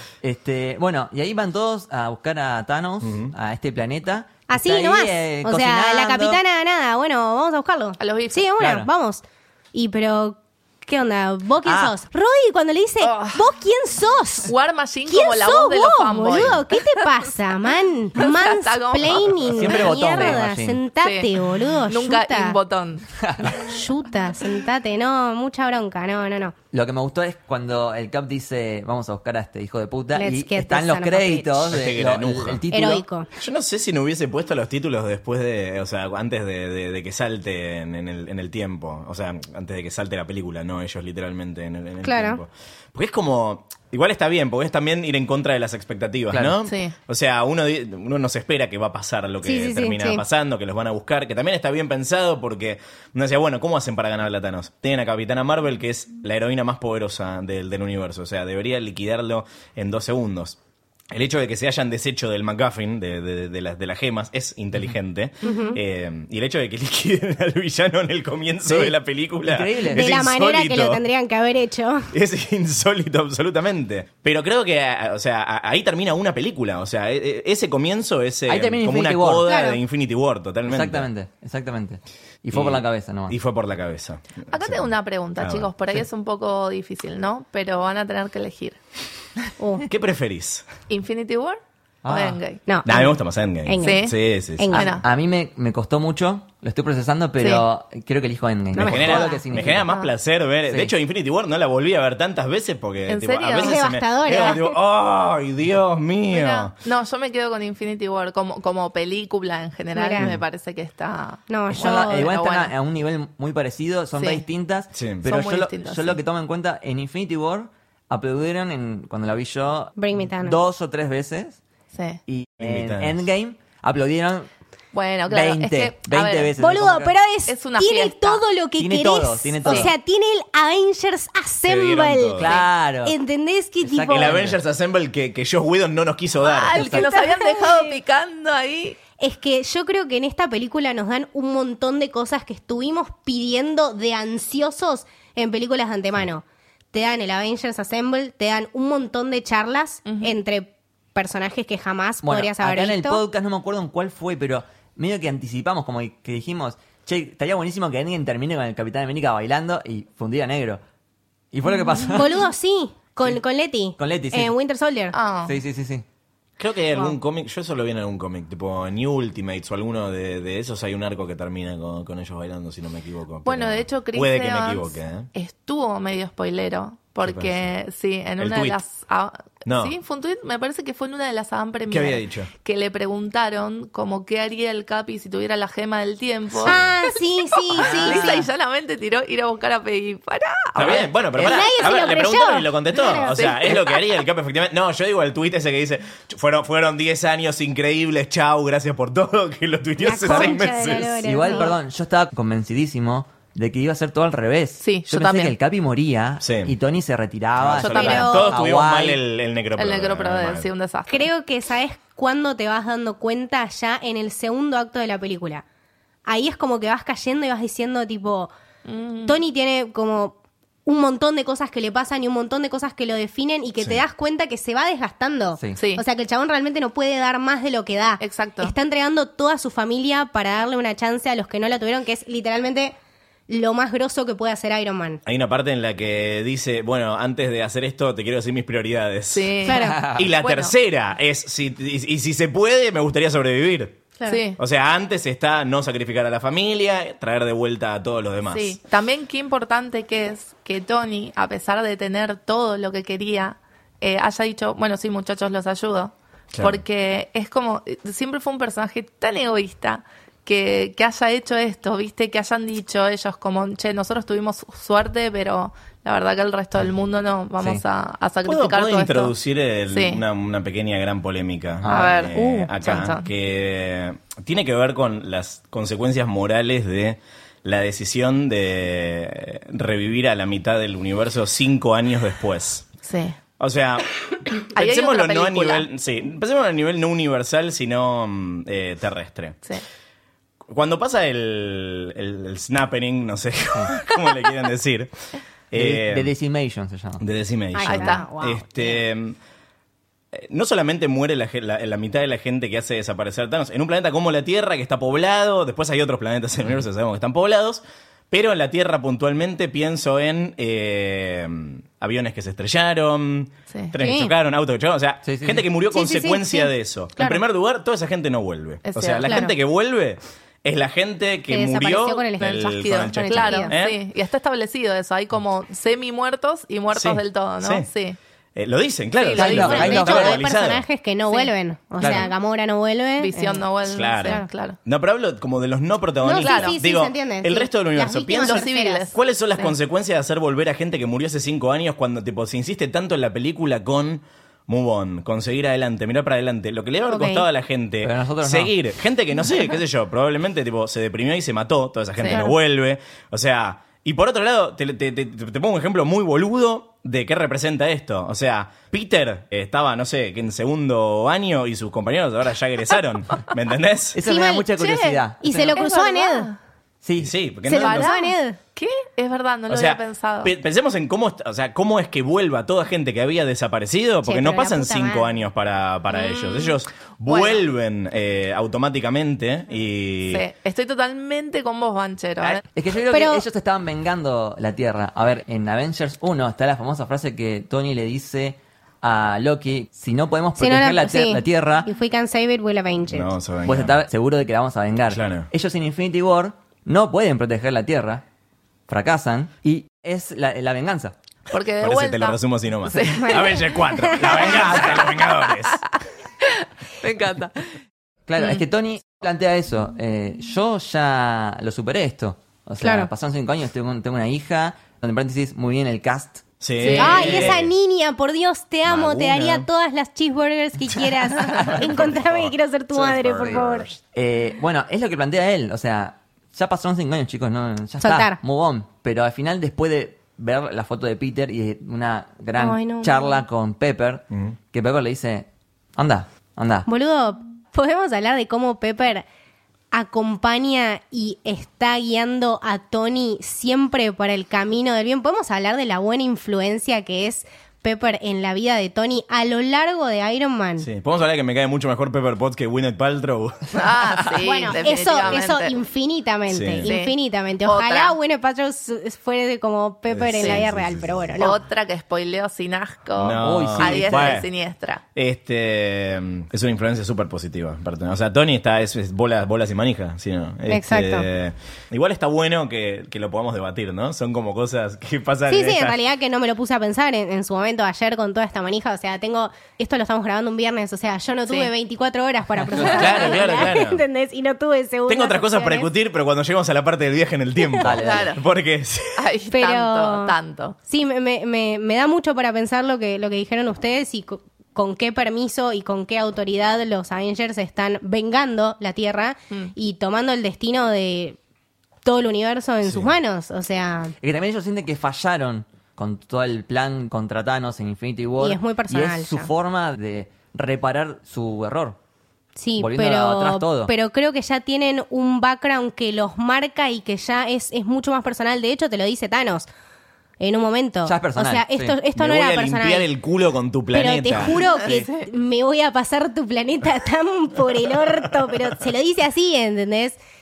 Este, bueno, y ahí van todos a buscar a Thanos, a este planeta. Así Está ahí, nomás. eh, o sea, la cocinando. capitana, nada, bueno, vamos a buscarlo. A los bifes. Sí, bueno, Claro. vamos. Y pero, ¿qué onda? ¿Vos quién Ah. sos? Roddy cuando le dice, Ah. ¿vos quién sos? War Machine ¿Quién como la sos voz de los vos, fanboys. boludo? ¿Qué te pasa, man? Está como- Mansplaining, Siempre botón, War mierda. Machine. Sentate, Sí. boludo. Nunca yuta. un botón. Yuta, sentate. No, mucha bronca. No, no, no. Lo que me gustó es cuando el Cap dice, vamos a buscar a este hijo de puta, Let's y get están this los son of a créditos, bitch. de, Este lo- granuja. el título. Heroico. Yo no sé si no hubiese puesto los títulos después de, o sea, antes de, de- de que salte en, en el, en el tiempo. O sea, antes de que salte la película, no ellos literalmente en el, en el Claro. tiempo. Porque es como, igual está bien, porque es también ir en contra de las expectativas, Claro. ¿no? Sí. O sea, uno, di- uno no se espera que va a pasar lo que Sí, sí, sí, termina sí. pasando, que los van a buscar, que también está bien pensado porque uno decía, bueno, ¿cómo hacen para ganar a Thanos? Tienen a Capitana Marvel, que es la heroína más poderosa del, del universo, o sea, debería liquidarlo en dos segundos. El hecho de que se hayan deshecho del McGuffin, de, de- de las, de las gemas, es inteligente. Eh, y el hecho de que liquiden al villano en el comienzo Sí. de la película. Increíble. es De la manera que lo insólito. tendrían que haber hecho. Es insólito, absolutamente. Pero creo que, a- o sea, a- ahí termina una película. O sea, e- e- ese comienzo es eh, Ahí termina como Infinity una War. coda Claro. de Infinity War, totalmente. Exactamente, exactamente. Y fue por la cabeza nomás. Y fue por la cabeza. Acá Sí. tengo una pregunta, Ah, chicos. bueno. Por ahí es un poco difícil, ¿no? Pero van a tener que elegir. Uh. ¿Qué preferís? ¿Infinity War o Ah. Endgame? No. Nah, me gusta más Endgame. Endgame. Sí, sí, sí. Endgame. Bueno. A mí me, me costó mucho, lo estoy procesando, pero creo que elijo Endgame. No Me Por genera, todo lo que me significa. genera más placer ver. Sí. De hecho, Infinity War no la volví a ver tantas veces porque ¿En tipo, serio? a veces Es se me- devastadora. era tipo, ¡Ay, Dios mío! Mira, no, yo me quedo con Infinity War como, como película en general, Mirá. me parece que está. No, Es yo. verdad, igual pero están bueno. a, a un nivel muy parecido, son Sí. re distintas, Sí. pero Son muy yo, lo, distintas, yo sí. lo que tomo en cuenta, en Infinity War aplaudieron en, cuando la vi yo Bring me Thanos. dos o tres veces Sí. y Bring me en Thanos. Endgame aplaudieron Bueno, claro. 20, es que, a 20 ver, veces. Boludo, pero es, Es una tiene fiesta. todo lo que Tiene querés. todo, tiene todo. O sea, tiene el Avengers dieron Assemble. todo. Claro. ¿Entendés que Exacto. tipo? El Avengers Assemble que, que Josh Whedon no nos quiso dar. Ah, el que nos habían dejado picando ahí. Es que yo creo que en esta película nos dan un montón de cosas que estuvimos pidiendo de ansiosos en películas de antemano. Te dan el Avengers Assemble, te dan un montón de charlas entre personajes que jamás Bueno, podrías acá haber en el visto. podcast no me acuerdo en cuál fue, pero medio que anticipamos, como que dijimos, che, estaría buenísimo que Endgame termine con el Capitán América bailando y fundida negro. Y fue lo Mm, que pasó. Boludo, sí, con, con Letty. Con Letty, sí. En Winter Soldier. Ah. Sí, sí, sí, sí. Creo que hay algún cómic, yo eso lo vi en algún cómic, tipo New Ultimates o alguno de, de esos, hay un arco que termina con, con ellos bailando, si no me equivoco. Bueno, pero de hecho, Chris Puede que me Evans equivoque, ¿eh? estuvo medio spoilero. Porque, sí, en El una de tuit. las. ah, No. Sí, fue un tuit, me parece que fue en una de las Adam Premier. había dicho? Que le preguntaron, como, ¿qué haría el Capi si tuviera la gema del tiempo? Ah, sí, sí, sí. Lisa y llanamente tiró ir a buscar a Peggy. ¡Pará! Está bien, bueno, pero pará. Nadie se A lo ver, le creyó. preguntaron y lo contestó. Claro. o sea, es lo que haría el Cap, efectivamente. No, yo digo el tuit ese que dice: Fueron, fueron 10 años increíbles, chau, gracias por todo, que lo tuiteó La hace 6 concha de la meses. lora. Pero Igual, no. perdón, yo estaba convencidísimo de que iba a ser todo al revés. Sí, yo, pensé yo también. Ah, que el Capi moría Sí. y Tony se retiraba. Yo se también. iba a Ah, Todos tuvimos Hawái. mal el, el necroprode. El negro mal. sí, un desastre. Creo que sabes cuándo te vas dando cuenta ya en el segundo acto de la película. Ahí es como que vas cayendo y vas diciendo tipo, Mm. Tony tiene como un montón de cosas que le pasan y un montón de cosas que lo definen y que te das cuenta que se va desgastando. Sí. Sí. O sea que el chabón realmente no puede dar más de lo que da. Exacto. Está entregando toda su familia para darle una chance a los que no la tuvieron, que es literalmente lo más grosso que puede hacer Iron Man. Hay una parte en la que dice: Bueno, antes de hacer esto, te quiero decir mis prioridades. Sí. Claro. Y la Bueno. tercera es: si, y, y si se puede, me gustaría sobrevivir. Claro. Sí. O sea, antes está no sacrificar a la familia, traer de vuelta a todos los demás. Sí. También qué importante que es que Tony, a pesar de tener todo lo que quería, eh, haya dicho, bueno, sí, muchachos, los ayudo. Claro. Porque es como, eh, siempre fue un personaje tan egoísta que, que haya hecho esto, ¿viste? Que hayan dicho ellos como, che, nosotros tuvimos suerte, pero la verdad que el resto del mundo no, vamos Sí. a, a ¿Puedo, sacrificar todo puedo esto. introducir el- Sí. una, una pequeña gran polémica eh, A ver. Uh, acá chan, chan. que tiene que ver con las consecuencias morales de la decisión de revivir a la mitad del universo cinco años después. Sí. O sea, Ahí hay pensémoslo otra no a película. nivel, sí, pensémoslo a nivel no universal, sino mm, eh, terrestre. Sí. Cuando pasa el, el, el snappering, no sé cómo le quieran decir. De, eh, de Decimation se llama. de Decimation. Ahí Ahí está. Wow. Este, eh, no solamente muere la, ge- la- la mitad de la gente que hace desaparecer Thanos en un planeta como la Tierra, que está poblado, después hay otros planetas en el universo que sabemos que están poblados, pero en la Tierra puntualmente pienso en eh, aviones que se estrellaron, Sí. trenes que Sí. chocaron, autos que chocaron, o sea, Sí, sí, gente sí. que murió Sí, sí, sí, consecuencia sí. de eso. En Claro. primer lugar, toda esa gente no vuelve. Es o sea, cierto. la Claro. gente que vuelve es la gente que, Que desapareció murió con el del- chasquido, con el con el chasquido. Claro, ¿Eh? sí. Y está establecido eso. Hay como semi muertos y muertos Sí, del todo, ¿no? sí. sí. Eh, lo dicen, claro. Sí, lo está dicen. globalizado. Ahí De no, hecho, claro. hay personajes que no Sí. vuelven. O Claro. sea, Gamora no vuelve. Visión eh, no vuelve. Claro. sí, claro. No, pero hablo como de los no protagonistas. No, sí, sí, sí, Digo, se entiende, El sí. resto del Las universo. víctimas Pienso, Los civiles. ¿cuáles son las Sí. consecuencias de hacer volver a gente que murió hace cinco años cuando tipo se insiste tanto en la película con move on, conseguir adelante, mirar para adelante? Lo que le va a haber Ok. costado a la gente Pero a nosotros no. seguir. Gente que no sé, qué sé yo, probablemente tipo se deprimió y se mató, toda esa gente Sí. no vuelve. O sea, y por otro lado, te, te- te- te pongo un ejemplo muy boludo. ¿De qué representa esto? O sea, Peter estaba, no sé, que en segundo año y sus compañeros ahora ya egresaron. ¿Me entendés? Eso Sí, me da mal. mucha Che, curiosidad. y Eso se me- lo cruzó a Es verdad. Ned. Sí, Sí, porque Se no- lo no- cruzó a Ned. ¿Qué? Es verdad, no lo o sea, había pensado. pe- pensemos en cómo, est- o sea, cómo es que vuelva toda gente que había desaparecido, porque Che, no pero la pasan puta cinco madre. Mm. años para, para ellos. Ellos Bueno. vuelven eh, automáticamente y... Sí, estoy totalmente con vos, Banchero. ¿eh? Ah, Es que yo creo Pero- que ellos estaban vengando la Tierra. A ver, en Avengers 1 está la famosa frase que Tony le dice a Loki, si no podemos Si proteger no, no, la, tier- sí. la Tierra, If we can save it, we'll avenge it. No, se venga. puedes estar seguro Pues de que la vamos a vengar. Claro. Ellos en Infinity War no pueden proteger la Tierra, fracasan y es la, la venganza. Porque de Parece que vuelta. te lo resumo así nomás. Sí. Avengers 4, la venganza de los Vengadores. Me encanta. Claro, Mm. es que Tony plantea eso. eh, yo ya lo superé esto. O sea, Claro. pasaron cinco años, tengo, un- tengo una hija. Donde en paréntesis, muy bien el cast. Sí. Ay, esa niña, por Dios, te amo, te Maguna. daría todas las cheeseburgers que quieras. Encontrame que quiero ser tu madre, por favor. Eh, bueno, es lo que plantea él. O sea, ya pasaron cinco años, chicos. No, ya Soltar. está. Move on. Pero al final, después de ver la foto de Peter y de una gran Ay, no. charla con Pepper, que Pepper le dice: anda, anda. Boludo, podemos hablar de cómo Pepper acompaña y está guiando a Tony siempre para el camino del bien. Podemos hablar de la buena influencia que es Pepper en la vida de Tony a lo largo de Iron Man. Sí, podemos hablar de que me cae mucho mejor Pepper Potts que Winnet Paltrow. Ah, sí. Bueno, eso, definitivamente. eso infinitamente, Sí. Sí. infinitamente. Otra. Ojalá Winnie Paltrow su- fuere como Pepper en Eh, Sí, la vida sí, real, sí, pero sí. bueno, no. Otra que spoileo sin asco. No. Ah, Uy, sí. A diestra Bueno. y siniestra. Este es una influencia súper positiva. para tener- O sea, Tony está es, es bolas, bolas y manija, ¿sí, no? Este, Exacto. Igual está bueno que, que lo podamos debatir, ¿no? Son como cosas que pasan. Sí, sí, en esas- realidad que no me lo puse a pensar en, en su momento ayer con toda esta manija. O sea, tengo. Esto lo estamos grabando un viernes, o sea, yo no tuve Sí. 24 horas para procesar. Claro, claro, claro. ¿Entendés? Y no tuve seguro. Tengo otras cosas para discutir, pero cuando lleguemos a la parte del viaje en el tiempo. Dale, dale. Claro. Porque. Ay, Pero. tanto, tanto. Sí, me, me- me- me da mucho para pensar lo que, lo que dijeron ustedes y co- con qué permiso y con qué autoridad los Avengers están vengando la Tierra y tomando el destino de todo el universo en sus manos. O sea. Es que también ellos sienten que fallaron con todo el plan contra Thanos en Infinity War. Y es muy personal Y es su ya. forma de reparar su error. Sí, Volviendo atrás pero, todo. pero creo que ya tienen un background que los marca y que ya es, es mucho más personal. De hecho, te lo dice Thanos en un momento. Ya es personal, O sea, esto, sí. esto me no voy era a personal. limpiar el culo con tu planeta. Pero te juro que me voy a pasar tu planeta tan por el orto, pero se lo dice así, ¿entendés?